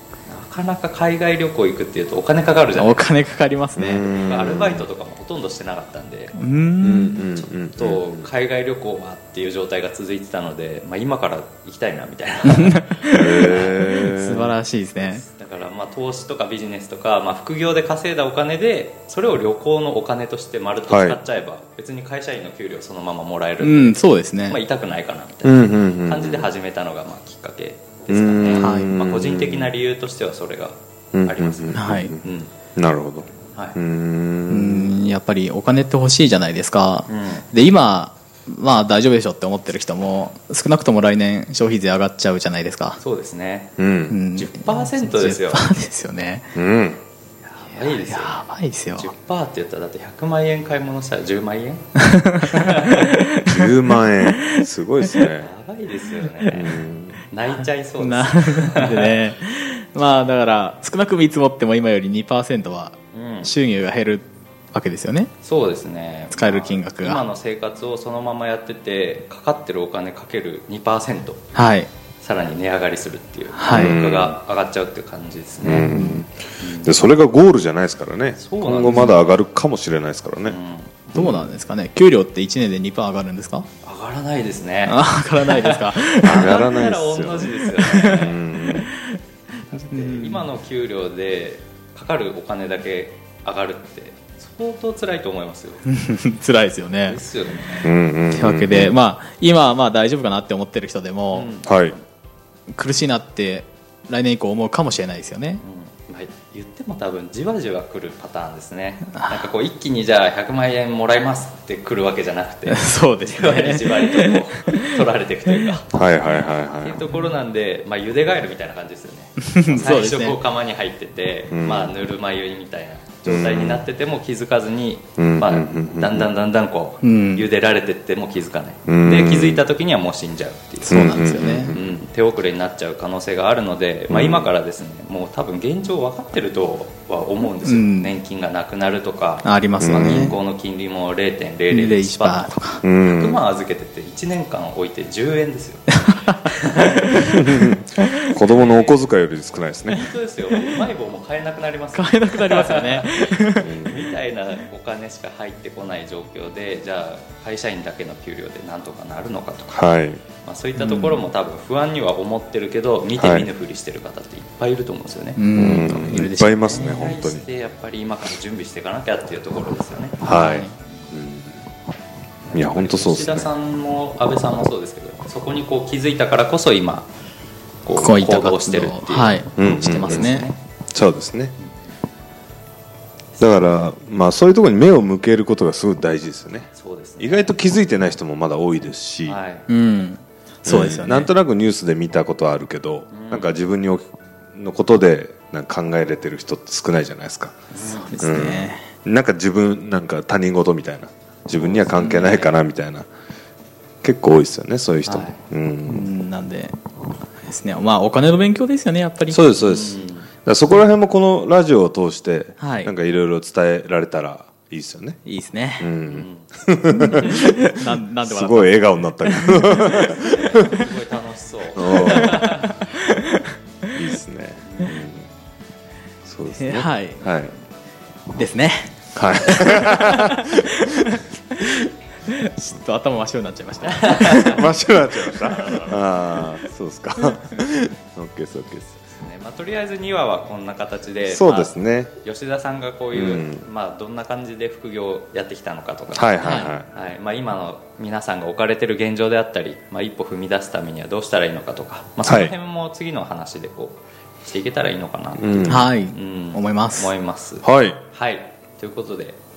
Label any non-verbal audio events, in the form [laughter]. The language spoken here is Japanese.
なかなか海外旅行行くっていうとお金かかるじゃないおで金かかりますすかねうんねアルバイトとかもほとんどしてなかったんでうーうんんうんうんと海外旅行はっていう状態が続いてたので、まあ、今から行きたいなみたいな素素晴らしいですねだからまあ投資とかビジネスとか、まあ、副業で稼いだお金でそれを旅行のお金として丸っと使っちゃえば、別に会社員の給料そのままもらえるうんで、んそうですねまあ、痛くないかなみたいうんうんうんな感じで始めたのがまあきっかけですかね、うんはいまあ、個人的な理由としてはそれがありますね、はいうんなるほどはういーうんんやっぱりお金って欲しいじゃないですか、うんで今まあ大丈夫でしょって思ってる人も少なくとも来年消費税上がっちゃうじゃないですか、そうですねううんん、 10%ですよ10%ですよね [laughs] うんやばいですよやばいですよ10%って言ったらだって100万円買い物したら10万円10万円すごいですね [laughs] やばいですようねん泣いちゃいそうでなす、んでねまあだから少なく見積もっても今より2%はうん、収入が減るわけですよねそうですね使える金額がまあ今の生活をそのままやっててかかってるお金かける2%はいさらに値上がりするっていうはい物価が上がっちゃうっていう感じですうね、んでそれがゴールじゃないですからねそうなんです今後まだ上がるかもしれないですからうねんどうなんですかね給料って1年で2%上がるんですか上がらないですねあ上がらないです [laughs] か上がらない上がでったすらよ同じねですよねうんで今の給料でかかるお金だけ上がるって相当辛いと思いますよ辛いですよねですよねうんうんうんというわけで、まあ、今はまあ大丈夫かなって思ってる人でうんも、うんはい苦しいなって来年以降思うかもしれないですよね。まあ言っても多分じわじわ来るパターンですねなんかこう一気にじゃあ100万円もらいますって来るわけじゃなくてそうですじわりねじ。わりとこう取られていくというかはいはいはいっていうはところなんで、まあ、茹でガエルみたいな感じですよねそう最です初ねこう釜に入ってて、んまあ、ぬるま湯みたいな状態になってても気づかずに、うんまあ、うだんうんうんんだんだんだんこう、うん茹でられてっても気づかない、うんで気づいた時にはもう死んじゃうっていう。 [laughs] そうなんですよねう。うん手遅れになっちゃう可能性があるので、まあ、今からですね、もう多分現状分かってるとは思うんですよ、うん年金がなくなるとか、ありますまよあね。銀行の金利も0.01% 0.001%とか。い100うん万預けてて1年間置いて10円ですよ子供のお小遣いより少ないですね本当ですようまい棒も買えなくなりますよ買えなくなりますよ [laughs] ね。みたいなお金しか入ってこない状況でじゃあ会社員だけの給料でなんとかなるのかとか、はいまあ、そういったところも多分不安には思ってるけど見て見ぬふりしてる方っていっぱいいると思うんですよね、ううんん、いるいでっしょぱういいますねそれに本当対にしてやっぱり今から準備していかなきゃっていうところですよねはい、いや本当そうで吉す田ねさんも安倍さんもそうですけどそこにこう気づいたからこそ今こうこういった行活動動をしてるっていう、はいうんうんしてますね。そうですねだからまあそういうところに目を向けることがすごい大事ですよねそうですね意外と気づいてない人もまだ多いですし、はいうん。そうですよんなんね。となくニュースで見たことはあるけど、なんか自分におのことでなんか考えれてる人って少ないじゃないですかそうですね。なんか自分なんか他人事みたいな自分には関係ないかなみたいな、結構多いですよねそういう人も、はいうんうんなんで、ですね。まあ、お金の勉強ですよね、やっぱり。そうですそうです、だからそこら辺もこのラジオを通して、はいなんかいろいろ伝えられたらいいですよね、いいですね。うん、なんなんで笑すったごい笑顔にな [laughs] ったけ [laughs] どすごい楽しそううんいいですね、うんそうですねはいはいですね。はいちょっと頭真っ白になっちゃいました [laughs] 真っ白になっちゃいましたああそう [laughs] ですかオッケーですオッケーですねまあ、とりあえず2話はこんな形でそうです、ね、まあ吉田さんがこういう、うまあ、どんな感じで副業やってきたのかとか、はいはいはい、はいまあ、今の皆さんが置かれてる現状であったり、まあ、一歩踏み出すためにはどうしたらいいのかとか、まあ、その辺も次の話でこうしていけたらいいのかなと、うんははい、うん思います思終いますいはいということで